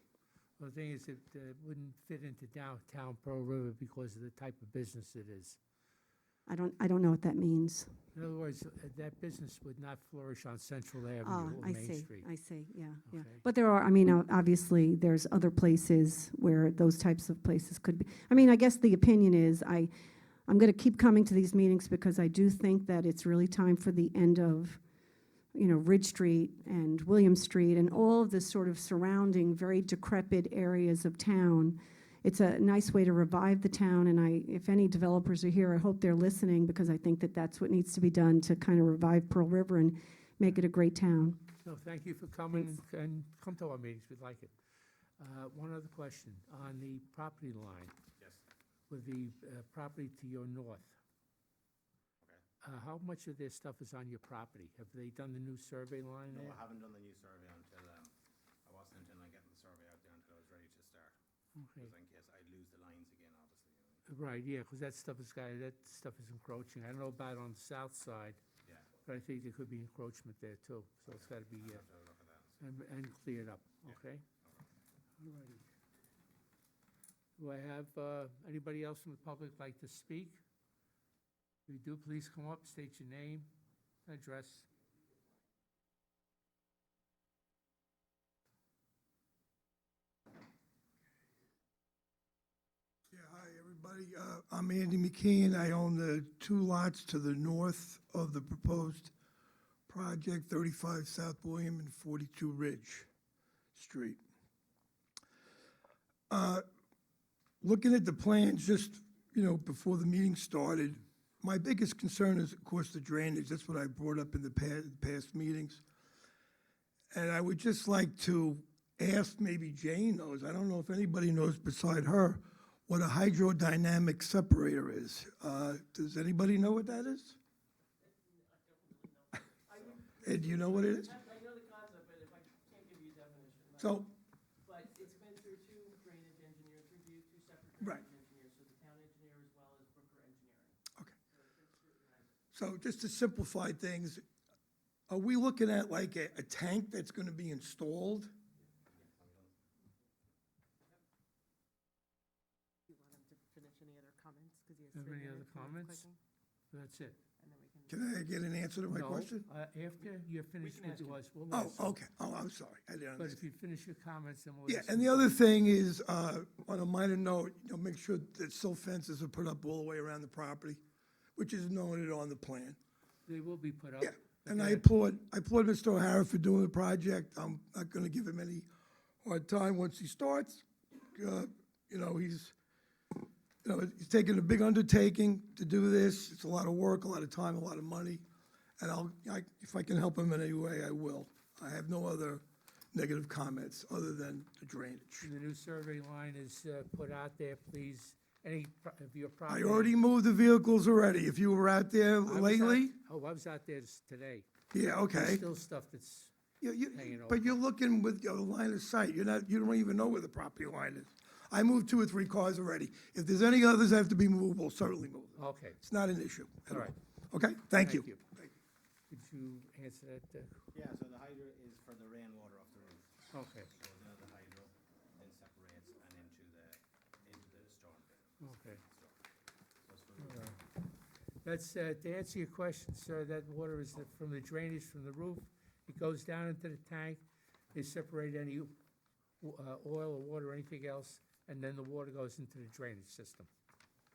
Well, the thing is, it uh, wouldn't fit into downtown Pearl River because of the type of business it is. I don't, I don't know what that means. In other words, uh, that business would not flourish on Central Ah, Avenue or I Main see, Street. I see, yeah, yeah. Okay. But there are, I mean, o- obviously, there's other places where those types of places could be. I mean, I guess the opinion is, I, I'm going to keep coming to these meetings because I do think that it's really time for the end of, you know, Ridge Street and William Street and all of the sort of surrounding, very decrepit areas of town. It's a nice way to revive the town, and I, if any developers are here, I hope they're listening because I think that that's what needs to be done to kind of revive Pearl River and make it a great town. No, thank you for coming and- and come to our meetings, we'd like it. Uh, One other question, on the property line. Yes. With the uh, property to your north. Uh, How much of their stuff is on your property? Have they done the new survey line No, I there? haven't done the new survey until, um, I wasn't intending on getting the survey out there until I was ready to start. Okay. Because in case I lose the lines again, obviously. you know. Right, yeah, because that stuff is, got- that stuff is encroaching. I don't know about on the south side, Yeah, but I think there could be encroachment there too, so it's got to be, uh, I'll have to look at that. and, and cleared up, okay? All righty. Do I have, uh, anybody else from the public like to speak? If you do, please come up, state your name, address. Yeah, hi, everybody. Uh, I'm Andy McKeon. I own the two lots to the north of the proposed project, 35 South William and 42 Ridge Street. Uh, Looking at the plans just, you know, before the meeting started, my biggest concern is, of course, the drainage. That's what I brought up in the pa- past meetings. And I would just like to ask, maybe Jane knows, I don't know if anybody knows beside her, what a hydrodynamic separator is. Uh, Does anybody know what that is? Ed, do you know what it is? I I know the concept, but if I can't give you a definition, but- So, but it's been through two drainage engineers, review two separate Right. drainage engineers, so the town engineer as well as Brooker Engineering. so just to simplify things, are we looking at like a, a tank that's gonna be installed? Do you want him to finish any other comments, because he has Have any other comments? That's it. and then we can. Can I get an answer to my No, question? uh, After you're finished with yours, we'll Oh, ask. okay, oh, I'm sorry, I didn't But understand. if you finish your comments, then we'll. Yeah, listen. and the other thing is, uh, on a minor note, you know, make sure that silt fences are put up all the way around the property, which is noted on the plan. They will be put up. Yeah, but and I they're- applaud, I applaud Mr. O'Hara for doing the project. I'm not gonna give him any hard time once he starts. Uh, You know, he's, you know, he's taking a big undertaking to do this. It's a lot of work, a lot of time, a lot of money. And I'll, I, if I can help him in any way, I will. I have no other negative comments other than the drainage. and The new survey line is uh, put out there, please, any pro- of your I property. already moved the vehicles already. If you were out there I was out- lately, Oh, I was out there s- today. yeah, There's okay. still stuff that's You- you- hanging over. But you're looking with your line of sight, you're not, you don't even know where the property line is. I moved two or three cars already. If there's any others that have to be moved, we'll certainly move them. Okay, It's not an issue at All all. right. Okay, thank you. Thank you. Could you answer that? uh, Yeah, so the hydro is for the rainwater off the roof. Okay, It Goes into the hydro, then separates and into the, into the storm. drain. okay. So it's for- That's, uh, to answer your question, sir, that water is the- from the drainage from the roof. It goes down into the tank. They separate any uh, oil or water or anything else, and then the water goes into the drainage system.